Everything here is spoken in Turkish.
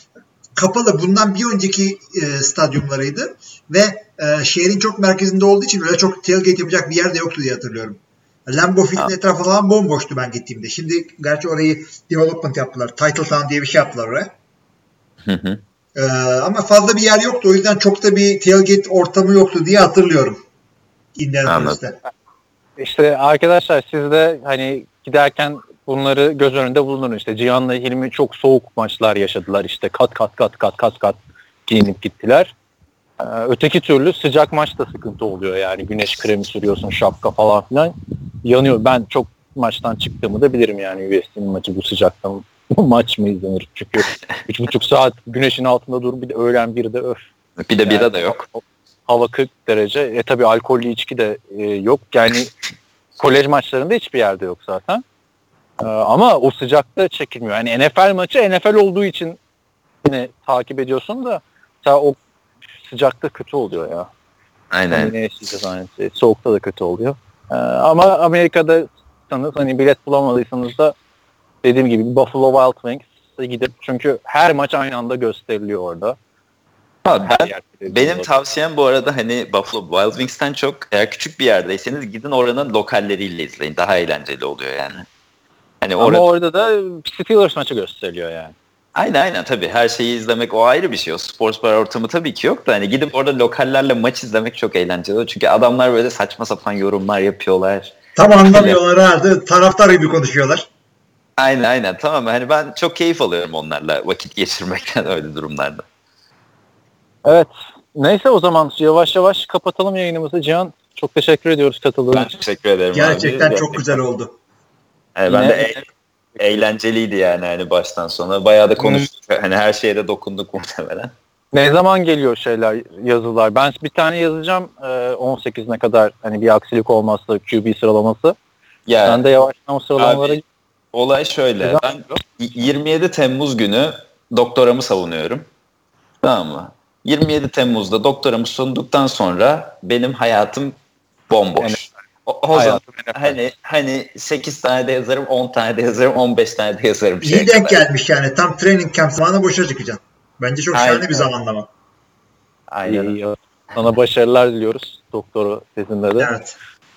kapalı. Bundan bir önceki e, stadyumlarıydı ve e, şehrin çok merkezinde olduğu için öyle çok tailgate yapacak bir yer de yoktu diye hatırlıyorum. Lambeau Field'in Ha. etrafı falan bomboştu ben gittiğimde. Şimdi gerçi orayı development yaptılar. Title Town diye bir şey yaptılar oraya. Hı hı. Ee, ama fazla bir yer yoktu. O yüzden çok da bir tailgate ortamı yoktu diye hatırlıyorum. Indianapolis'te. İşte arkadaşlar siz de hani giderken bunları göz önünde bulundurun. İşte Cihan'la Hilmi çok soğuk maçlar yaşadılar. İşte kat kat kat kat kat kat giyinip gittiler. Ee, öteki türlü sıcak maçta sıkıntı oluyor yani. Güneş kremi sürüyorsun, şapka falan filan. Yanıyor. Ben çok maçtan çıktığımı da bilirim yani USC'nin maçı bu sıcakta maç mı izlenir? Çünkü üç buçuk saat güneşin altında dur bir de öğlen bir de öf. Bir de bira Yani da yok. Hava 40 derece. E tabi alkollü içki de e, yok. Yani kolej maçlarında hiçbir yerde yok zaten. E, ama o sıcakta çekilmiyor. Yani NFL maçı NFL olduğu için yine takip ediyorsun da mesela o sıcakta kötü oluyor ya. Aynen. Hani ne yaşayacağız aynı şey. Soğukta da kötü oluyor. E, ama Amerika'da hani bilet bulamadıysanız da dediğim gibi Buffalo Wild Wings'e gidip çünkü her maç aynı anda gösteriliyor orada. Ha, ben, benim tavsiyem bu arada hani Buffalo Wild Wings'ten çok eğer küçük bir yerdeyseniz gidin oranın lokalleriyle izleyin. Daha eğlenceli oluyor yani. Hani Ama orada orada da Steelers maçı gösteriliyor yani. Aynen aynen tabii her şeyi izlemek o ayrı bir şey. O spor bar ortamı tabii ki yok da hani gidip orada lokallerle maç izlemek çok eğlenceli. Çünkü adamlar böyle saçma sapan yorumlar yapıyorlar. Tam anlamıyorlar ha. Taraftar gibi konuşuyorlar. Aynen aynen tamam hani ben çok keyif alıyorum onlarla vakit geçirmekten öyle durumlarda. Evet. Neyse o zaman yavaş yavaş kapatalım yayınımızı. Cihan çok teşekkür ediyoruz katıldığın Ben için. teşekkür ederim Gerçekten abi. çok güzel oldu. Yani ben Yine- de eğlenceliydi yani hani baştan sona. Bayağı da konuştuk. Hani her şeye de dokunduk muhtemelen. Ne zaman geliyor şeyler, yazılar? Ben bir tane yazacağım e, 18'ine kadar hani bir aksilik olmazsa QB sıralaması. Ya Ben de yavaştan o sıralamalara Abi, olay şöyle. Ben y- 27 Temmuz günü doktoramı savunuyorum. Tamam mı? 27 Temmuz'da doktoramı sunduktan sonra benim hayatım bomboş. O, o zaman hani hani 8 tane de yazarım, 10 tane de yazarım, 15 tane de yazarım. İyi denk kadar. gelmiş yani. Tam training camp zamanı boşa çıkacaksın. Bence çok Aynen. şahane bir zamanlama. Aynen. iyi. Sana başarılar diliyoruz doktoru tezinde de. Evet.